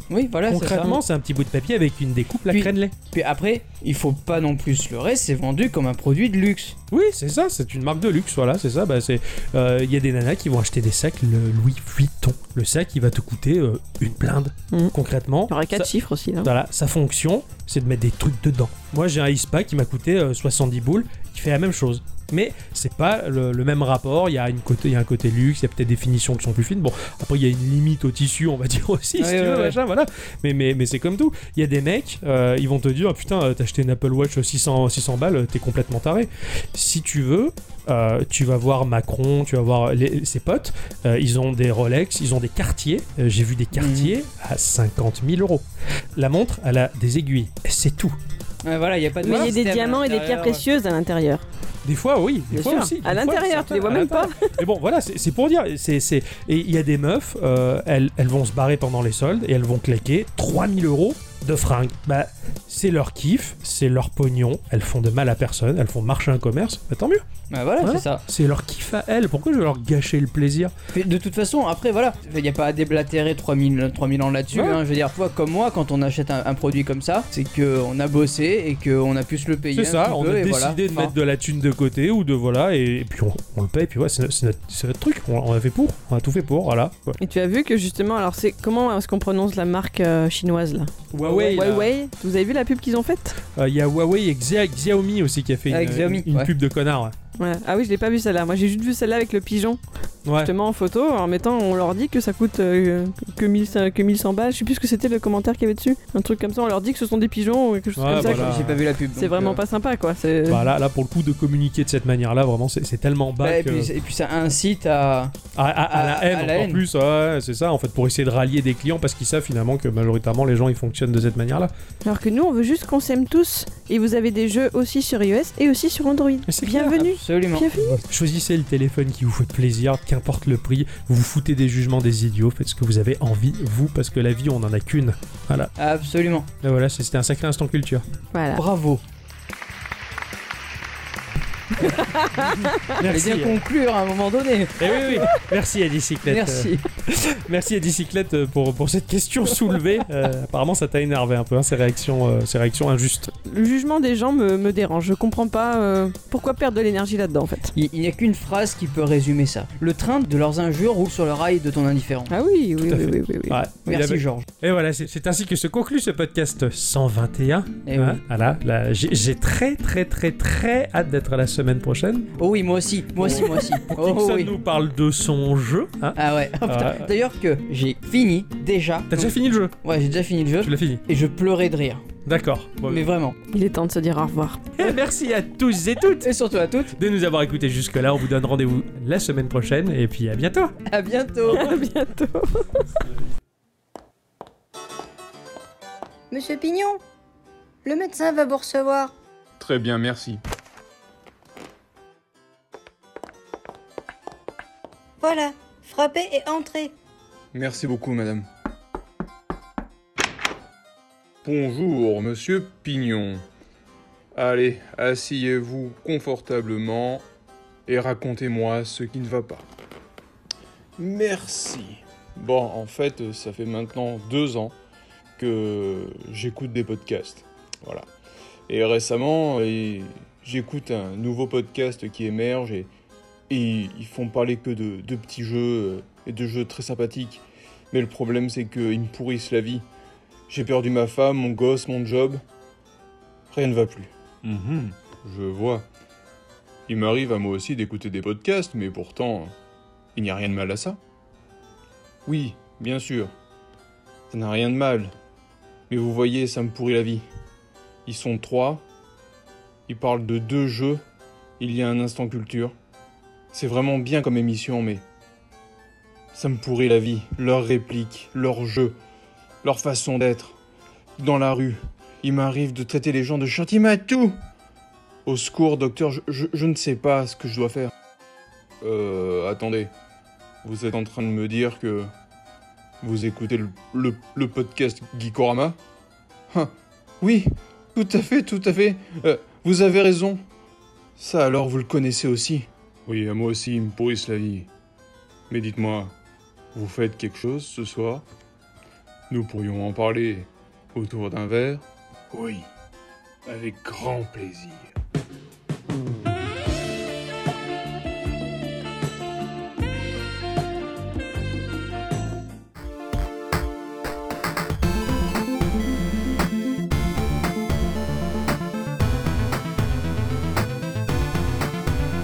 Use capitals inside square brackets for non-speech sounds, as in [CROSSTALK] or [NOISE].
Oui, voilà, c'est ça. Concrètement, c'est un petit bout de papier avec une découpe la Puis- crêne Puis après, il faut pas non plus se leurrer, c'est vendu comme un produit de luxe. Oui, c'est ça, c'est une marque de luxe, voilà, c'est ça. bah, c'est, euh, Il y a des nanas qui vont acheter des sacs le Louis Vuitton. Le sac, il va te coûter euh, une blinde. Mmh. Mhm. Concrètement, Il y aurait 4 ça- chiffres aussi. Hein. Voilà, sa fonction, c'est de mettre des trucs dedans. Moi, j'ai un ISPA qui m'a coûté euh, 70 boules, qui fait la même chose. Mais c'est pas le, le même rapport, il y, a une côté, il y a un côté luxe, il y a peut-être des finitions qui sont plus fines. Bon, après, il y a une limite au tissu, on va [LAUGHS] dire aussi, si Ouais, tu ouais, veux, ouais. machin, voilà. Mais, mais, mais c'est comme tout. Il y a des mecs, euh, ils vont te dire, ah, putain, euh, t'as acheté une Apple Watch 600, 600 balles, euh, t'es complètement taré. Si tu veux, euh, tu vas voir Macron, tu vas voir les- ses potes, euh, ils ont des Rolex, ils ont des quartiers. Euh, j'ai vu des Mhm. quartiers à 50 000 euros. La montre, elle a des aiguilles. C'est tout. Ouais, voilà, il y a pas de Mais il y a des système à diamants et des pierres l'intérieur. précieuses à l'intérieur. Des fois, oui. Des Bien fois sûr. aussi. Des à fois, l'intérieur, tu les vois certains, à même pas. Mais bon, voilà, c'est c'est pour dire. c'est c'est- Et il y a des meufs, euh, elles, elles vont se barrer pendant les soldes et elles vont claquer 3000 euros de fringues. Bah, c'est leur kiff, c'est leur pognon. Elles font de mal à personne, elles font marcher un commerce. Bah, tant mieux. Ouais, voilà, Voilà. c'est ça. C'est leur kiff à elles. Pourquoi je vais leur gâcher le plaisir Puis, de toute façon, après, voilà, il n'y a pas à déblatérer 3000, 3000 ans là-dessus. Ouais. hein. je veux dire, toi comme moi, quand on achète un, un produit comme ça, c'est qu'on a bossé et qu'on a pu se le payer. C'est un ça, petit on peu, a et décidé voilà. de Enfin, mettre de la thune de côté ou de voilà, et, et puis on, on le paye, puis ouais, c'est no- c'est notre, c'est notre truc, on, on a fait pour, on a tout fait pour, voilà. Ouais. Et tu as vu que justement, alors c'est comment est-ce qu'on prononce la marque euh, chinoise là Huawei, là. Huawei. Vous avez vu la pub qu'ils ont faite Euh, Il y a Huawei et Xia- Xiaomi aussi qui a fait Ah, une, Xiaomi, une ouais. pub de connard. ouais. Ouais. Ah oui, je l'ai pas vu celle-là. Moi, j'ai juste vu celle-là avec le pigeon Ouais. justement en photo. En mettant, on leur dit que ça coûte euh, que, 1000 que 1100 balles. Je sais plus ce que c'était le commentaire qu'il y avait dessus. Un truc comme ça. On leur dit que ce sont des pigeons ou quelque chose Ouais, comme ça. voilà. J'ai pas vu la pub. C'est donc, vraiment euh, pas sympa, quoi. C'est Bah là, là, pour le coup, de communiquer de cette manière-là, vraiment, c'est c'est tellement bas bah, et, que- puis, et puis ça incite à. à, à- à à- la haine à la encore haine. plus, ouais, c'est ça, en fait, pour essayer de rallier des clients parce qu'ils savent finalement que majoritairement les gens ils fonctionnent de cette manière-là. Alors que nous, on veut juste qu'on s'aime tous. Et vous avez des jeux aussi sur iOS et aussi sur Android. Mais c'est clair. Bienvenue. Absolument. Bienvenue. Choisissez le téléphone qui vous fait plaisir, qu'importe le prix, vous vous foutez des jugements des idiots, faites ce que vous avez envie, vous, parce que la vie, on en a qu'une. Voilà, Absolument. Là, voilà, c'est- c'était un sacré instant culture. Ah. Voilà. Bravo. [LAUGHS] Merci. Et bien conclure à un moment donné. Eh oui, oui, oui. Merci à Dicyclette. Merci. Euh, merci à Dicyclette euh, pour, pour cette question soulevée. Euh, apparemment, ça t'a énervé un peu, hein, ces, réactions, euh, ces réactions injustes. Le jugement des gens me, me dérange. Je comprends pas euh, pourquoi perdre de l'énergie là-dedans, en fait. Il, il n'y a qu'une phrase qui peut résumer ça. Le train de leurs injures roule sur le rail de ton indifférence. Ah oui, oui, à oui, fait. oui, oui, oui. Ouais. Il Merci avait- Georges. Et voilà, c'est- c'est ainsi que se conclut ce podcast 121. Eh oui. Hein, voilà, là, j'ai j'ai très, très, très, très hâte d'être la semaine prochaine. Oh oui, moi aussi, moi aussi, moi aussi. Oh Dixon oui. nous parle de son jeu. hein. Ah ouais. Oh, putain. Ouais. [LAUGHS] D'ailleurs que j'ai fini déjà. T'as déjà fini le jeu Ouais, j'ai déjà fini le jeu Tu l'as fini et je pleurais de rire. D'accord. Bon, Mais vraiment. Il est temps de se dire au revoir. Et merci à tous et toutes Et surtout à toutes. de nous avoir écoutés jusque-là. On vous donne rendez-vous la semaine prochaine et puis à bientôt. À bientôt. À bientôt. Monsieur Pignon, le médecin va vous recevoir. Très bien, merci. Voilà, frappez et entrez. Merci beaucoup, madame. Bonjour, monsieur Pignon. Allez, asseyez-vous confortablement et racontez-moi ce qui ne va pas. Merci. Bon, en fait, ça fait maintenant deux ans que j'écoute des podcasts. Voilà. Et récemment, et j'écoute un nouveau podcast qui émerge et et ils font parler que de, de petits jeux euh, et de jeux très sympathiques. Mais le problème, c'est qu'ils me pourrissent la vie. J'ai perdu ma femme, mon gosse, mon job. Rien ne va plus. Je vois. Il m'arrive à moi aussi d'écouter des podcasts, mais pourtant, il n'y a rien de mal à ça. Oui, bien sûr. Ça n'a rien de mal. Mais vous voyez, ça me pourrit la vie. Ils sont trois. Ils parlent de deux jeux. Il y a un instant culture. C'est vraiment bien comme émission, mais ça me pourrit la vie. Leurs répliques, leurs jeux, leur façon d'être. Dans la rue, il m'arrive de traiter les gens de chantimatou. Au secours, docteur, je, je- je ne sais pas ce que je dois faire. Euh, attendez. Vous êtes en train de me dire que Vous écoutez le, le- le podcast Geekorama Hein, Oui, tout à fait, tout à fait. Euh, vous avez raison. Ça alors, vous le connaissez aussi Oui, à moi aussi, ils me pourrissent la vie. Mais dites-moi, vous faites quelque chose ce soir Nous pourrions en parler autour d'un verre Oui, avec grand plaisir.